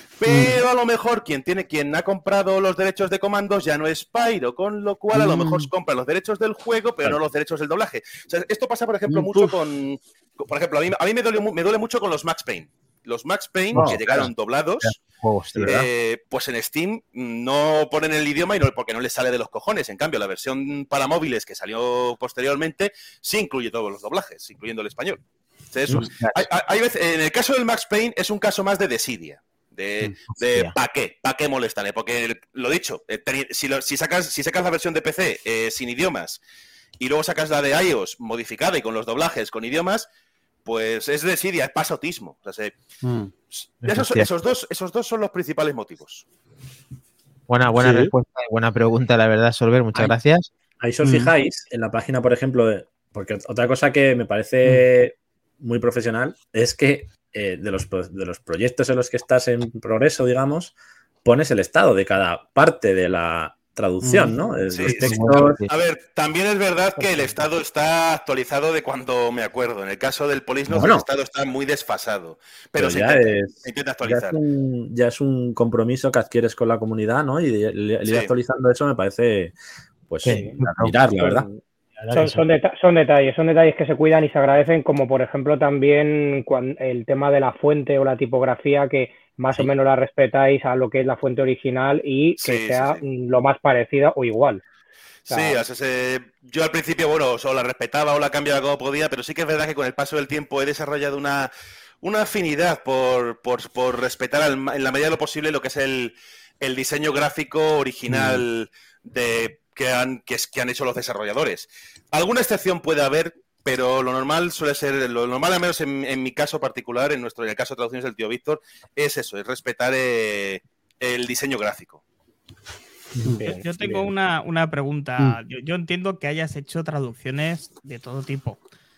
Pero a lo mejor quien tiene, quien ha comprado los derechos de comandos ya no es Pyro, con lo cual a lo mejor Mm. compra los derechos del juego, pero Claro. no los derechos del doblaje. O sea, esto pasa, por ejemplo, Mm, mucho uf. con. Por ejemplo, a mí, a mí me, duele, me duele mucho con los Max Payne. Los Max Payne, que llegaron claro. doblados, Juegos, eh, pues en Steam no ponen el idioma y no, porque no les sale de los cojones. En cambio, la versión para móviles que salió posteriormente sí incluye todos los doblajes, incluyendo el español. Hay- hay- veces- en el caso del Max Payne es un caso más de desidia. De, de Hostia. ¿para qué? ¿Para qué molestarle? Porque el- lo dicho, eh, si, lo- si sacas, si sacas la versión de PC eh, sin idiomas y luego sacas la de iOS modificada y con los doblajes con idiomas, pues es desidia, es pasotismo. O sea, se- Mm. esos, esos dos, esos dos son los principales motivos. Buena, buena Sí. respuesta y buena pregunta, la verdad, Solver. Muchas gracias. Ahí si os Mm. fijáis, en la página, por ejemplo, de- porque otra cosa que me parece muy profesional es que eh, de, los, de los proyectos en los que estás en progreso, digamos, pones el estado de cada parte de la traducción. ¿no? Sí, los sí. textos, Sí. A ver, también es verdad que el estado está actualizado de cuando me acuerdo. En el caso del Polisnos, Bueno. el estado está muy desfasado. Pero, pero se, ya intenta, es, se intenta ya, actualizar. es un, ya es un compromiso que adquieres con la comunidad, ¿no? Y el, el ir Sí. actualizando eso me parece, pues, mirar, la verdad. Son, son deta- son detalles, son detalles que se cuidan y se agradecen, como por ejemplo también cuan- el tema de la fuente o la tipografía, que más Sí. o menos la respetáis a lo que es la fuente original y que Sí, sea sí. mm, lo más parecida o igual. Sí, sea- o sea, se- yo al principio, bueno, o la respetaba o la cambiaba como podía, pero sí que es verdad que con el paso del tiempo he desarrollado una, una afinidad por, por, por respetar al en la medida de lo posible lo que es el, el diseño gráfico original de, que, han, que, es- que han hecho los desarrolladores. Alguna excepción puede haber, pero lo normal suele ser, lo normal al menos en, en mi caso particular, en nuestro en el caso de traducciones del tío Víctor, es eso, es respetar eh, el diseño gráfico. Yo, Bien, yo tengo una, una pregunta. Yo, yo entiendo que hayas hecho traducciones de todo tipo.